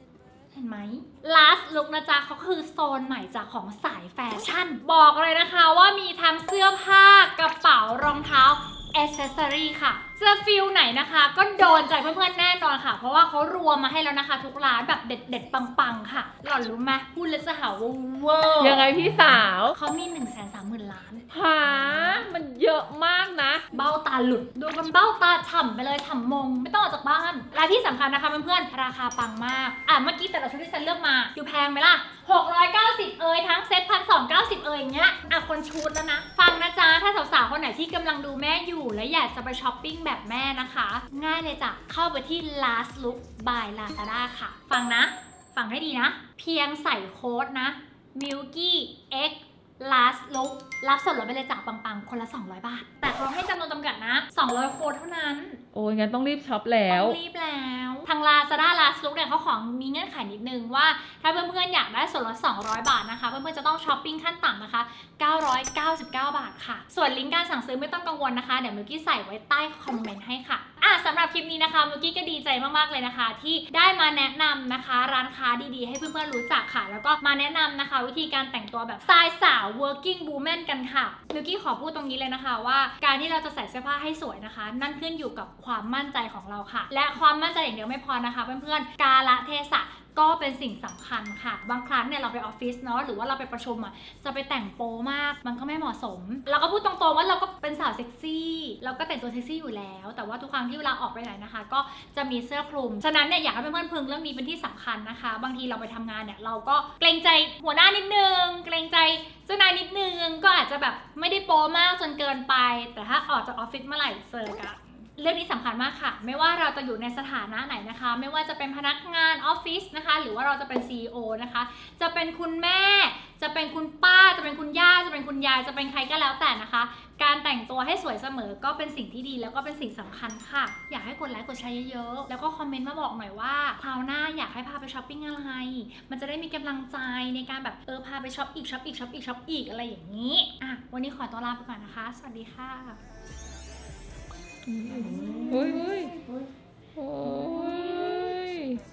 เห็นไหม Last Look นะจ๊ะเขาคือโซนใหม่จากของสายแฟชั่น บอกเลยนะคะว่ามีทั้งเสื้อผ้ากระเป๋ารองเท้าอ c เซสซอรี่ค่ะ จะฟิลไหนนะคะ ก็โดนใจเพื่อนๆแน่นอนค่ะ เพราะว่าเขารวมมาให้แล้วนะคะ ทุกร้านแบบเด็ดๆปังๆค่ะ หล่อนรู้ไหมพูดแล้วจะหาว่าเวอร์ยังไงพี่สาวเขามี1นึ่งแสนสามหมื่นล้านหามันเยอะมากนะ เบ้าตาหลุดดูมันเบ้าตาฉ่ำไปเลยฉ่ำมง ไม่ต้องออกจากบ้านและที่สำคัญนะคะเพื่อนๆราคาปังมากอะเมื่อกี้แต่ละชุดที่ฉันเลือกมาดูแพงไหมล่ะ690 เอ่ยทั้งเซ็ตพันสองเก้าสิบเอ่ยอย่างเงี้ยอะคนชุดแล้วนะ ฟังนะจ๊ะถ้าสาวๆคนไหนที่กำลังดูแม่อยู่และอยากจะไปช้อปปิ้งแบบแม่นะคะ ง่ายเลยจ้ะ เข้าไปที่ last look by lazada ค่ะ ฟังนะ ฟังให้ดีนะ เพียงใส่โค้ดนะ milky x last look รับส่วนลดไปเลยจากปังๆ คนละ 200 บาท แต่เขาให้จำนวนจำกัดนะ 200 โค้ดเท่านั้นโอ้ยงั้นต้องรีบช็อปแล้ว ต้องรีบแล้ว ทาง Lazada Last Look เนี่ยเขาของมีเงื่อนไขนิดนึงว่า ถ้าเพื่อนๆ อยากได้ส่วนลด 200 บาทนะคะ เพื่อนๆ จะต้องช้อปปิ้งขั้นต่ำนะคะ 999 บาทค่ะ ส่วนลิงก์การสั่งซื้อไม่ต้องกังวลนะคะ เดี๋ยวมิวกี้ใส่ไว้ใต้คอมเมนต์ให้ค่ะอะสำหรับคลิปนี้นะคะมุกกี้ก็ดีใจมากๆเลยนะคะ ที่ได้มาแนะนำนะคะ ร้านค้าดีๆ ให้เพื่อนๆรู้จักค่ะ แล้วก็มาแนะนำนะคะ วิธีการแต่งตัวแบบสไตล์สาว working woman กันค่ะมุกกี้ขอพูดตรงนี้เลยนะคะว่า การที่เราจะใส่เสื้อผ้าให้สวยนะคะ นั่นขึ้นอยู่กับความมั่นใจของเราค่ะ และความมั่นใจอย่างเดียวไม่พอนะคะ เพื่อนๆกาละเทศะ ก็เป็นสิ่งสำคัญค่ะ บางครั้งเนี่ยเราไปออฟฟิศเนาะหรือว่าเราไปประชุมอะจะไปแต่งโปมาก มันก็ไม่เหมาะสม เราก็พูดตรงๆว่าเราก็เป็นสาวเซ็กซี่เราก็แต่งตัวเซ็กซี่อยู่แล้ว แต่ว่าทุกครั้งที่เวลาออกไปไหนนะคะ ก็จะมีเสื้อคลุม ฉะนั้นเนี่ยอยากให้เพื่อนๆพึงเรื่องนี้เป็นที่สำคัญนะคะ บางทีเราไปทำงานเนี่ยเราก็เกรงใจหัวหน้านิดนึง เกรงใจเจ้านายนิดนึงก็อาจจะแบบไม่ได้โปมากจนเกินไป แต่ถ้าออกจากออฟฟิศเมื่อไหร่เจอกัน เรื่องนี้สำคัญมากค่ะ ไม่ว่าเราจะอยู่ในสถานะไหนนะคะ ไม่ว่าจะเป็นพนักงานออฟฟิศนะคะ หรือว่าเราจะเป็น CEO นะคะ จะเป็นคุณแม่ จะเป็นคุณป้า จะเป็นคุณย่า จะเป็นคุณยาย จะเป็นใครก็แล้วแต่นะคะ การแต่งตัวให้สวยเสมอก็เป็นสิ่งที่ดีแล้วก็เป็นสิ่งสำคัญค่ะ อยากให้กดไลค์กดแชร์เยอะๆ แล้วก็คอมเมนต์มาบอกหน่อยว่าคราวหน้าอยากให้พาไปช้อปปิ้งอะไร มันจะได้มีกำลังใจในการแบบเออพาไปช็อปอีกช็อปอีกช็อปอีกช็อปอีกอะไรอย่างนี้ อะ วันนี้ขอตัวลาไปก่อนนะคะ สวัสดีค่ะ โอ้ยโอ้ยโอ้ย